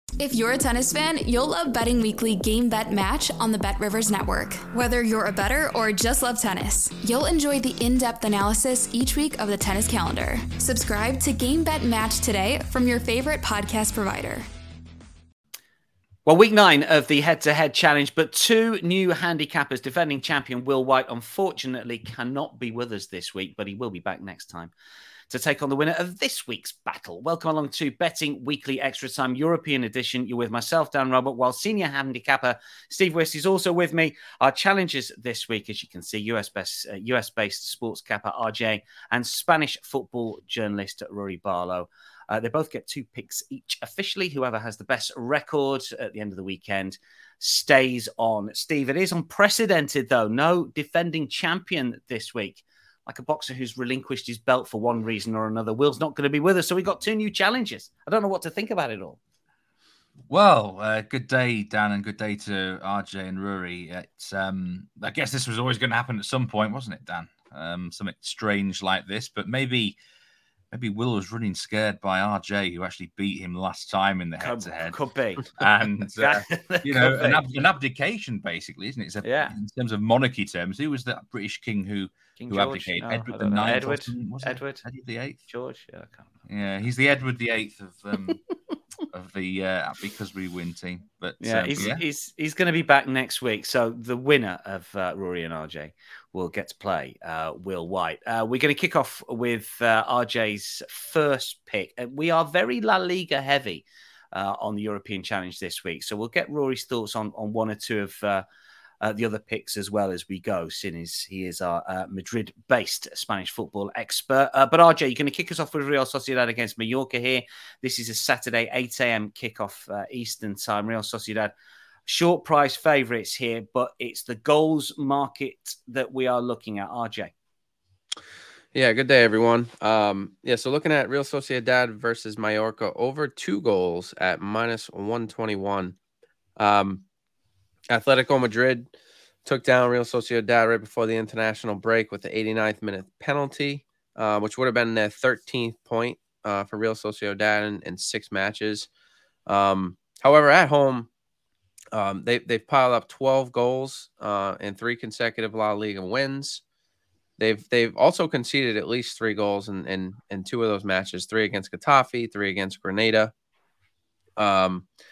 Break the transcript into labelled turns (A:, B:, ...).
A: If you're a tennis fan, you'll love Betting Weekly Game Bet Match on the Bet Rivers Network. Whether you're a better or just love tennis, you'll enjoy the in depth analysis each week of the tennis calendar. Subscribe to Game Bet Match today from your favorite podcast provider.
B: Well, week nine of the head to head challenge, but two new handicappers, defending champion Will White, unfortunately cannot be with us this week, but he will be back next time to take on the winner of this week's battle. Welcome along to Betting Weekly Extra Time European Edition. You're with myself, Dan Roebuck, while senior handicapper Steve Wyss is also with me. Our challenges this week, as you can see, US best, uh, based sports capper RJ and Spanish football journalist Rory Barlow. Uh, they both get two picks each. Officially, whoever has the best record at the end of the weekend stays on. Steve, it is unprecedented, though. No defending champion this week like a boxer who's relinquished his belt for one reason or another. Will's not going to be with us, so we got two new challenges. I don't know what to think about it all.
C: Well, uh, good day, Dan, and good day to RJ and Rory. It's, um, I guess this was always going to happen at some point, wasn't it, Dan? Um, something strange like this, but maybe maybe Will was running scared by RJ, who actually beat him last time in the head to head.
B: Could be.
C: And, uh, you know, an, ab- an, abdication, basically, isn't it? A,
B: yeah.
C: In terms of monarchy terms, who was that British king who,
B: king
C: who
B: George?
C: abdicated?
B: No,
C: Edward the Ninth?
B: Edward.
C: Edward. Edward the Eighth?
B: George? Yeah, I can't
C: Yeah, he's the Edward the Eighth of. Um, of the uh, because we win team, but
B: yeah,
C: um,
B: he's,
C: yeah.
B: he's he's going to be back next week. So the winner of uh, Rory and RJ will get to play uh, Will White. Uh, we're going to kick off with uh, RJ's first pick. And we are very La Liga heavy uh, on the European Challenge this week, so we'll get Rory's thoughts on on one or two of. Uh, the other picks as well as we go, since he is our uh, Madrid based Spanish football expert. Uh, but RJ, you're going to kick us off with Real Sociedad against Mallorca here. This is a Saturday, 8 a.m. kickoff uh, Eastern time. Real Sociedad, short price favourites here, but it's the goals market that we are looking at. RJ.
D: Yeah, good day, everyone. Um, yeah, so looking at Real Sociedad versus Mallorca, over two goals at minus 121. Um, Atletico Madrid took down Real Sociedad right before the international break with the 89th minute penalty, uh, which would have been their 13th point uh, for Real Sociedad in, in six matches. Um, however, at home, um, they, they've piled up 12 goals uh, in three consecutive La Liga wins. They've they've also conceded at least three goals in, in, in two of those matches, three against Getafe, three against Granada. Um,